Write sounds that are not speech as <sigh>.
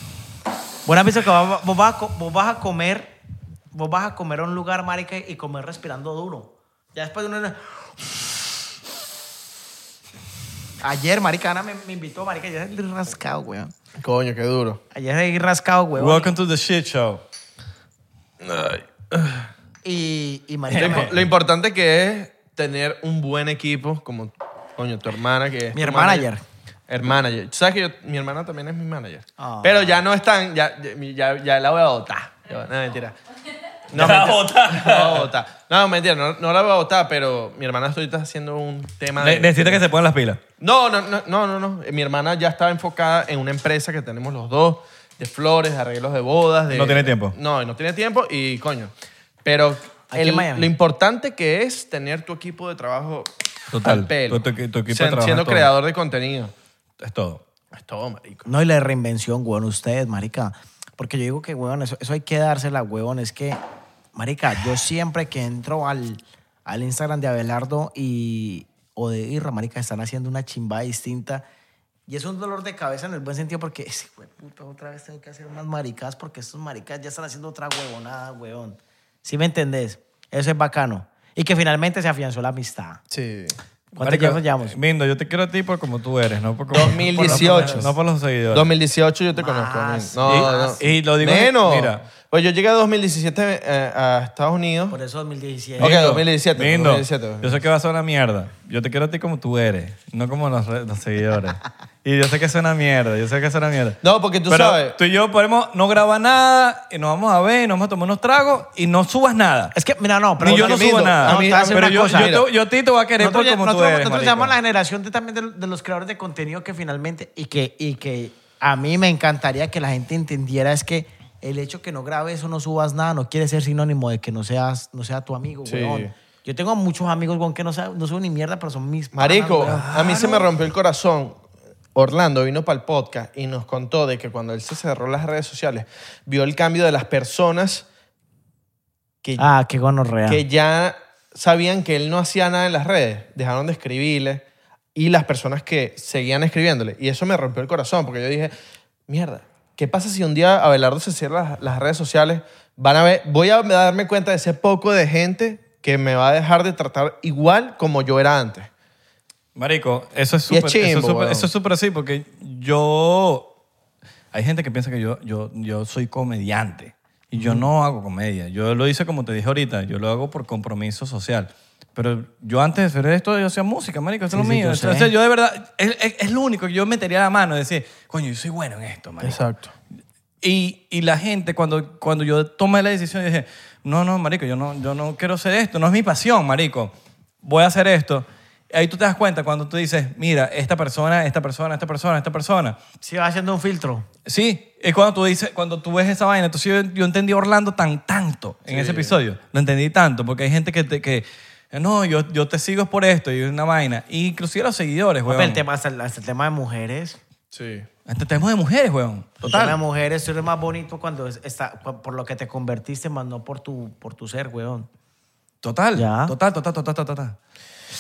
Bueno, pienso que va- vos vas, a, co- vos vas a comer vos vas a comer a un lugar, marica, y comer respirando duro. Ya después de una... Ayer, marica, Ana me, me invitó, marica, ayer salí rascado, weón. Coño, qué duro. Ayer salí rascado, weón. Welcome to the shit show. Y, y Lo, marica, me- impo- lo importante que es tener un buen equipo, como coño, tu hermana que es. Mi tu hermana ayer. El manager. Tú sabes que yo- mi hermana también es mi manager. Ah. Pero ya no están, ya, ya, ya la voy a votar. No, mentira. No, La mentira. votar. No la voy a votar. No, mentira, no, no la voy a votar, pero mi hermana estoy haciendo un tema Ne- de... necesita que se pongan las pilas. No, no, no, no, no, no. Mi hermana ya estaba enfocada en una empresa que tenemos los dos, de flores, de arreglos de bodas. de- No tiene tiempo. No, y no tiene tiempo y coño. Pero Aquí el- en Miami. lo importante que es tener tu equipo de trabajo Total. al pelo. Tu- tu- tu equipo de Sien- trabajo Siendo es todo. creador de contenido. Es todo. Es todo, marico. No, y la reinvención, weón, ustedes, marica. Porque yo digo que, weón, eso, eso hay que dársela, weón. Es que, marica, yo siempre que entro al, al Instagram de Abelardo y, o de Irra, marica, están haciendo una chimba distinta. Y es un dolor de cabeza en el buen sentido porque, ese weón, puta, otra vez tengo que hacer unas maricadas porque estos maricas ya están haciendo otra huevonada, weón. ¿Sí me entendés? Eso es bacano. Y que finalmente se afianzó la amistad. Sí. ¿Cuántos Marico, años llevamos? Mindo, yo te quiero a ti por como tú eres, no por como- 2018. No por los seguidores. 2018 yo te conozco. Más, No, más. no. Y lo digo- Menos. mira. Pues yo llegué a 2017 eh, a Estados Unidos. Por eso 2017. Ok, Mindo, 2017, Mindo, 2017. Yo sé que va a ser una mierda. Yo te quiero a ti como tú eres, no como los, re- los <laughs> seguidores. y yo sé que es una mierda, yo sé que es una mierda. No, porque tú Pero sabes. Tú y yo podemos no grabar nada y nos vamos a ver y nos vamos a tomar unos tragos y no subas nada. Es que, mira, no, pero Ni yo porque- no subo Mindo, nada. a mí- No, te voy a decir pero una yo, cosa. yo, te, yo a ti te voy a querer por como nosotros, tú eres. nosotros marico. somos la generación de, también de, de los creadores de contenido que finalmente, y que, y que a mí me encantaría que la gente entendiera es que el hecho que no grabes o no subas nada no quiere ser sinónimo de que no seas no sea tu amigo, Sí. weón. Yo tengo muchos amigos, weón, que no, sa- no suben ni mierda, pero son mis panas, Marico, weón. a mí se me rompió el corazón. Orlando vino para el podcast y nos contó de que cuando él se cerró las redes sociales, vio el cambio de las personas que, Ah, qué gonorrea. que ya sabían que él no hacía nada en las redes, dejaron de escribirle y las personas que seguían escribiéndole. Y eso me rompió el corazón porque yo dije, mierda, ¿qué pasa si un día Abelardo se cierra las, las redes sociales? Van a ver, voy a darme cuenta de ese poco de gente que me va a dejar de tratar igual como yo era antes. Marico, eso es Y es súper. Eso, chimbo, es súper- weón. eso es súper así, porque yo. Hay gente que piensa que yo, yo, yo soy comediante. Y yo no hago comedia. Yo lo hice como te dije ahorita. Yo lo hago por compromiso social. Pero yo antes de hacer esto, yo hacía música, marico. Eso es Sí, lo sí, mío. yo O sea, sé. yo de verdad. Es, es- es lo único que yo metería la mano. Decir, coño, yo soy bueno en esto, marico. Exacto. Y, y la gente, cuando, cuando yo tomé la decisión, yo dije, no, no, marico, yo no, yo no quiero hacer esto, no es mi pasión, marico, voy a hacer esto. Ahí tú te das cuenta cuando tú dices, mira, esta persona, esta persona, esta persona, esta persona. Sí, va haciendo un filtro. Sí, es cuando tú dices, cuando tú ves esa vaina. Entonces yo, yo entendí a Orlando tan tanto en ese episodio. Lo entendí tanto porque hay gente que, te- que no, yo, yo te sigo es por esto y es una vaina. Y inclusive los seguidores, Papi, weón. el tema, hasta, el- hasta el tema de mujeres. Sí. Este tema de mujeres, weón. Total. Total. mujeres, tú eres más bonito cuando es- está, cu- por lo que te convertiste, más no por tu, por tu ser, weón. Total, Ya. total, total, total, total, total.